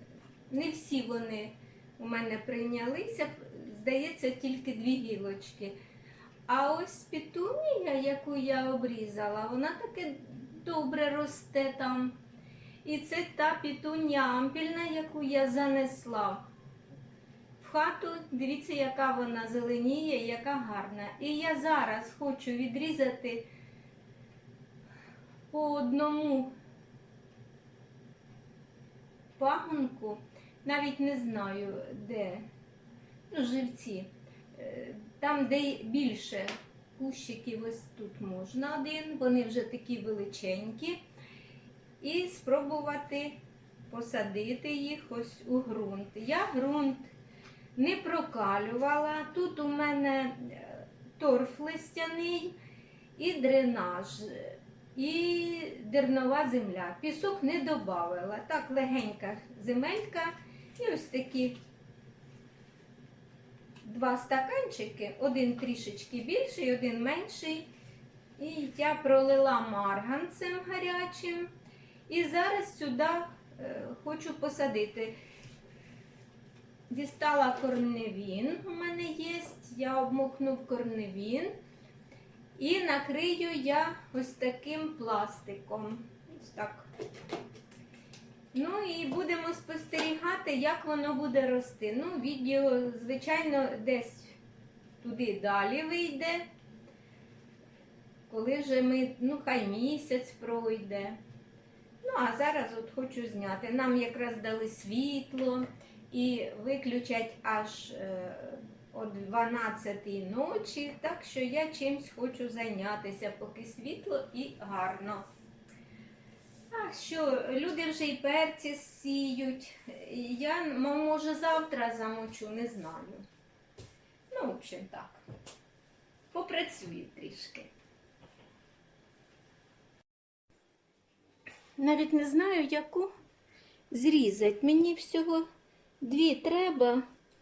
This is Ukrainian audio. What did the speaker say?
не всі вони у мене прийнялися, здається, тільки дві гілочки. А ось петунія, яку я обрізала, вона таки добре росте там. І це та петунія ампільна, яку я занесла хату. Дивіться, яка вона зеленіє, яка гарна. І я зараз хочу відрізати по одному пагонку, навіть не знаю де, ну, живці. Е, Там, де більше кущиків, ось тут можна один, вони вже такі величенькі. І спробувати посадити їх ось у ґрунт. Я ґрунт не прокалювала. Тут у мене е, торф листяний і дренаж, і дернова земля. Пісок не додавала. Так, легенька земелька. І ось такі два стаканчики, один трішечки більший, один менший. І я пролила марганцем гарячим. І зараз сюди е, хочу посадити. Дістала корневін, у мене є, я обмокнув корневін і накрию я ось таким пластиком. Ось так. Ну і будемо спостерігати, як воно буде рости. Ну, відео, звичайно, десь туди далі вийде. Коли вже ми, ну, хай місяць пройде. Ну, а зараз от хочу зняти. Нам якраз дали світло і виключать аж е, о 12 ночі, так що я чимсь хочу зайнятися, поки світло і гарно. А що, люди вже і перці сіють. Я, може, завтра замочу, не знаю. Ну, в общем, так. Попрацюю трішки. Навіть не знаю, яку зрізати. Мені всього дві треба.